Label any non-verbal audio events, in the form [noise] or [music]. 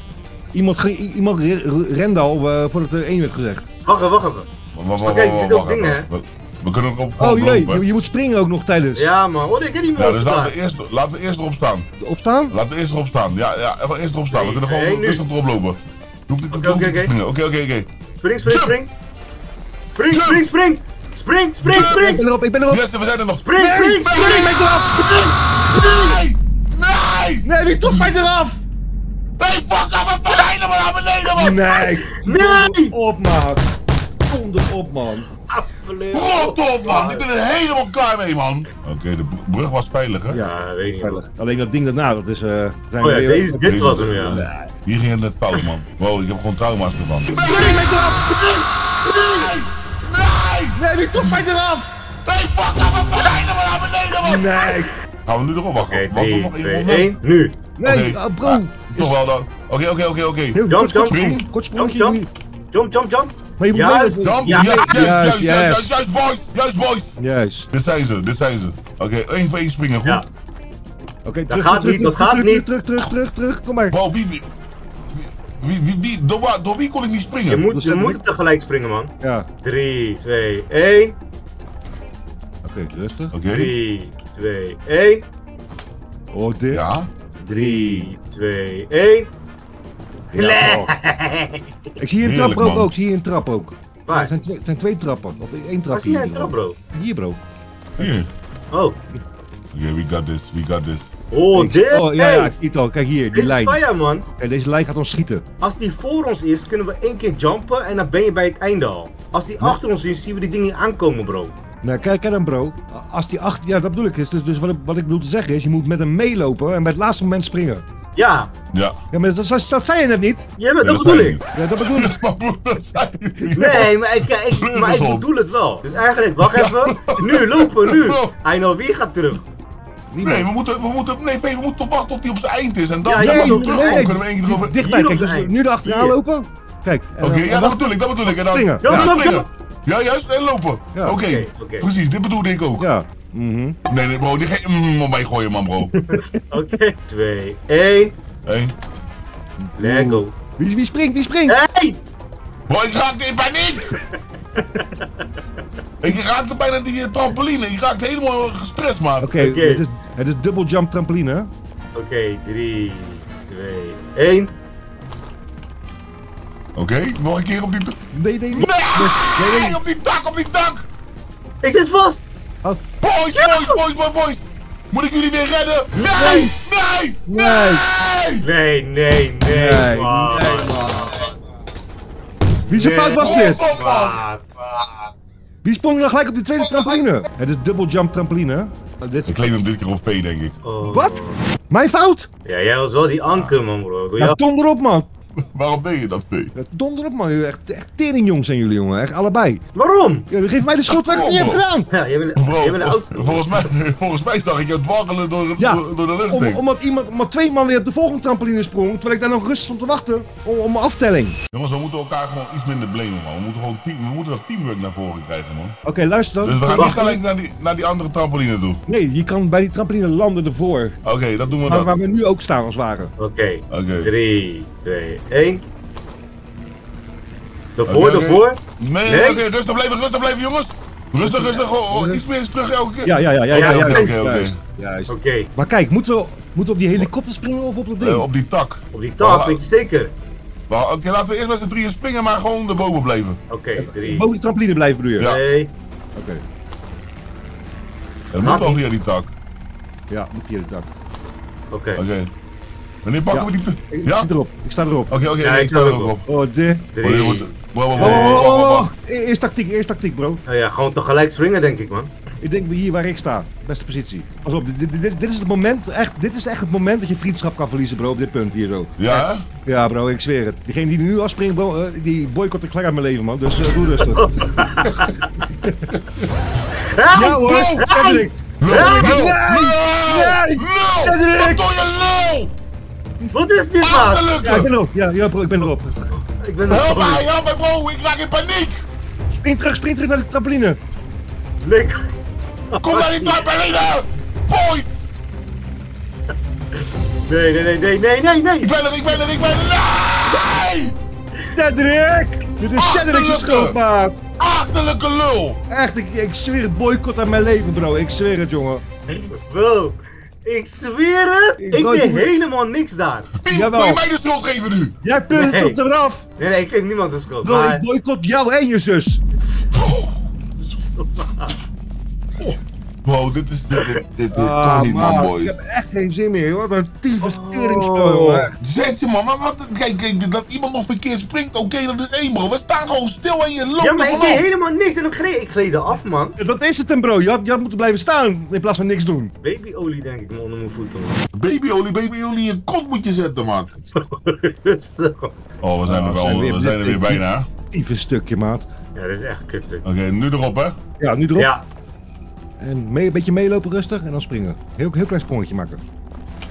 Iemand, ge- i- iemand re- re- rende al eh, voordat er één werd gezegd. Wacht even, wacht even. Wacht, wacht, Maar kijk, wacht, er wacht, ook dingen, wacht. We, we kunnen erop Oh jee, je, je moet springen ook nog tijdens. Ja, man. Oh, ik heb niet meer Ja, dus laten we, eerst, laten we eerst erop staan. Opstaan? Laten we eerst erop staan. Ja, ja, even eerst erop staan. We Nee, kunnen gewoon rustig erop lopen. Je hoeft niet, je Oké, hoeft oké, niet te oké. springen. Oké, oké, oké. Spring, spring, spring. Spring, spring, spring. Spring, spring, Jump. Ik spring. ben erop, ik ben erop. Yes, we zijn er nog. Spring, spring, spring. ik ben eraf. Nee! Nee! Nee, wie toch mij eraf? Nee, fuck af, we vallen helemaal naar beneden, man! Nee. Nee. Op. Kom erop, man. Rot op, man! Ik ben er helemaal klaar mee, man! Oké, de br- brug was veilig, hè? Ja, weet niet. man. Veilig. Alleen dat ding daarna, dat is... eh zijn Oh ja, weer- deze, dit Deze- was hem, ja. Hier ging het net fout, man. Wow, ik heb gewoon trauma's ervan. Nee, ik eraf. Nee! Nee! Nee, wie toch mij eraf? Nee, fuck vallen helemaal naar beneden, man! Nee. Gaan we nu erop wachten? Oké, Wacht drie, nog één één. Nu. Nee, Oké. ah, bro. Ah, Toch wel dan. Oké, oké, oké, oké. Heel Jump, jump. Jump, Jump, jump, jump. Maar je moet Juist. Dan, Ja, juist, juist, juist, juist, juist, juist, juist, boys! Juist, boys! Juist. Dit zijn ze, dit zijn ze. Oké, één voor één springen, goed? Ja. Oké, Dat terug, gaat terug, niet, dat terug, gaat terug, niet. Terug, terug, terug, terug, kom maar. Wow, wie, wie, wie, wie, wie, door, wie kon ik niet springen? Je moet, je moet tegelijk springen, man. Ja, 3, 2, 1. oké, rustig. Oké, 3, 2, 1. Oh, dit. ja. 3, 2, 1. Ja. [laughs] Ik zie hier een Heerlijk, trap ook, man. Zie hier een trap ook. Er Waar? zijn twee, er zijn twee trappen. Of één trap Waar zie jij hier. een trap, bro? Hier, bro. Hier. Oh, Oké, we got this, we got this. Oh, dit. Oh, ja, ja, ik zie het al. Kijk hier, die Dit is lijn. fire, man. Kijk, deze lijn gaat ons schieten. Als die voor ons is, kunnen we één keer jumpen en dan ben je bij het einde al. Als die achter ons is, zien we die dingen niet aankomen, bro. Nou, kijk, kijk dan, bro. Als die achter... Ja, dat bedoel ik. Dus, dus wat, ik, wat ik bedoel te zeggen is, je moet met hem meelopen en bij het laatste moment springen. Ja, Ja. Ja, maar dat, dat, dat zei je net niet. ja maar Ja, dat bedoel ik. Ja, dat bedoel ik. Maar [laughs] broer, dat zei je niet. [laughs] Nee, maar ik, ik, maar ik bedoel het wel. Dus eigenlijk, wacht even. Nu, lopen, nu. I know, wie gaat terug? Nee, we moeten, we moeten, nee, we moeten toch wachten tot hij op zijn eind is. En dan, Ja, zeg ja, maar, zo nee, terugkomen, nee. kunnen we één keer erover... Oké, Dichtbij, kijk. Dus nu erachteraan Hier. lopen. Kijk. en ja, dat bedoel ik, dat bedoel ik. En dan Springen. Ja, springen. Ja, juist, en lopen. Ja. Oké, Oké, oké. precies, dit bedoelde ik ook. Ja. Mhm. Nee, nee, bro, die geen mm op mij gooien, man, bro. [laughs] Oké. 2, 1. Hé. Let go. Wie, wie springt? Wie springt? Hey! Bro, ik raakte in paniek! [laughs] ik raakte bijna die eh, trampoline. Ik raakte helemaal gestrest, man. Oké, het, is, het is dubbel jump trampoline. hè? Oké, 3, 2, 1. Oké, nog een keer op die... ta- Nee, nee, nee. Nee, nee. op die dak, op die dak! Ik zit vast! Oh, Boys, boys, boys, boys, boys! Moet ik jullie weer redden? Nee! Nee! Nee. Nee! Nee, nee, nee. Nee, man. nee, Wie zijn Nee. fout was dit? Wat? Wie sprong er gelijk op die tweede trampoline? Het is dubbel jump trampoline. dit... Ik claim hem dit keer op V, denk ik. Oh. Wat? Mijn fout? Ja, jij was wel die anker, man, bro. Ja, jou... donder op, man. [laughs] Waarom deed je dat, V? Donder op, man. Echt, echt teringjongs zijn jullie, jongen. Echt allebei. Waarom? Ja, geef mij de schuld weg. Wat je hebt gedaan. Ja, jij bent, Bro, jij bent de oudste. volgens mij, [laughs] volgens mij zag ik jou dwarrelen door, Ja, door, door de lucht om, heen. omdat, iemand, omdat twee man weer op de volgende trampoline sprong, terwijl ik daar nog rustig stond te wachten om, om mijn aftelling. Jongens, we moeten elkaar gewoon iets minder blamen, man. We moeten gewoon team, we moeten dat teamwork naar voren krijgen, man. Oké, luister dan. Dus we gaan niet gelijk naar die, naar die andere trampoline toe. Nee, je kan bij die trampoline landen ervoor. Oké, dat doen we dan. waar we nu ook staan als het ware. Oké. Oké. 3, 2, 1. Daarvoor, oké. daarvoor. Nee, Nee? oké, rustig blijven, rustig blijven, jongens. Rustig, rustig, oh, oh, iets meer eens terug elke keer. Ja, ja, ja, ja, ja. Oké, ja, oké, oké, oké. juist, juist. Oké. Maar kijk, moeten we, moeten we op die helikopter springen of op dat ding? Eh, op die tak. Op die tak, Voilà. weet je zeker. Oké, laten we eerst met z'n drieën springen, maar gewoon erboven blijven. Oké, 3, Boven die trampoline blijven bedoel je? Ja. 2. Oké. Dat moet al via die tak. Ja, moet via de dak. Oké. Oké. Wanneer pakken Ja. we die... Ik, t- ik Ja? zit erop. Ik sta erop. Oké, oké, Ja, ik ik sta sta er ook op. Oh, dit. Oh, dit 3. wordt- Wacht, wacht, Oh, wacht, oh, wacht, oh, wacht, oh. Eerst tactiek, eerst tactiek, bro. Nou ja, gewoon tegelijk springen, denk ik, man. Ik denk hier waar ik sta. Beste positie. Pas op, dit, dit, dit, is het moment, echt, dit is echt het moment dat je vriendschap kan verliezen, bro, op dit punt hier zo. Ja? Ja, bro, ik zweer het. Diegene die er nu afspringt, bro, eh, die boycott ik gelijk uit mijn leven, man. Dus eh, doe rustig. [laughs] ja hoor! Cedric. Ja, nee, nee, doe je lul? Wat is dit, man? Ja, ik ben erop. Ja, ja, bro, ik ben erop. Ik ben Help mij, help mij, bro! Ik raak in paniek! Sprint terug, sprint terug naar de trampoline. Lekker. Kom naar die trampoline! Boys! Nee, nee, nee, nee, nee, nee, nee. Ik ben er, ik ben er, ik ben er! Nee! Cedric! Dit is Cedric's schuld, maat. Achterlijke lul! Echt, ik, ik zweer het, boycott aan mijn leven, bro. Ik zweer het, jongen. Bro, ik zweer het. Ik Ik deed helemaal niks daar. Jawel. wil je mij de schuld geven nu? Jij punt Nee. het eraf. Nee, nee, ik geef niemand de schuld. Bro, maar- ik boycott jou en je zus. [laughs] Wow, dit is, dit, dit, dit, dit Ah, kan niet, man, Ik boys. heb echt geen zin meer, hoor. Wat een tyfus teringspel, Oh. Zet je man, maar wat, kijk, kijk, dat iemand nog verkeerd springt, oké, dat is één bro. We staan gewoon stil en je loopt Ja, maar ik deed helemaal niks en ik gleed, ik gleed af, man. Ja, Dat is het dan, bro. Je had, je had moeten blijven staan in plaats van niks doen. Babyolie denk ik onder mijn voeten, man. Babyolie, babyolie in je kont moet je zetten, man. Rustig. [laughs] Oh, we zijn er we wel, zijn weer- we zijn er weer bijna. Tyfus stukje, maat. Ja, dat is echt een kutstuk. Oké, nu erop, hè. Ja, nu erop. Ja, En mee, een beetje meelopen rustig en dan springen. Heel, heel klein sprongetje maken.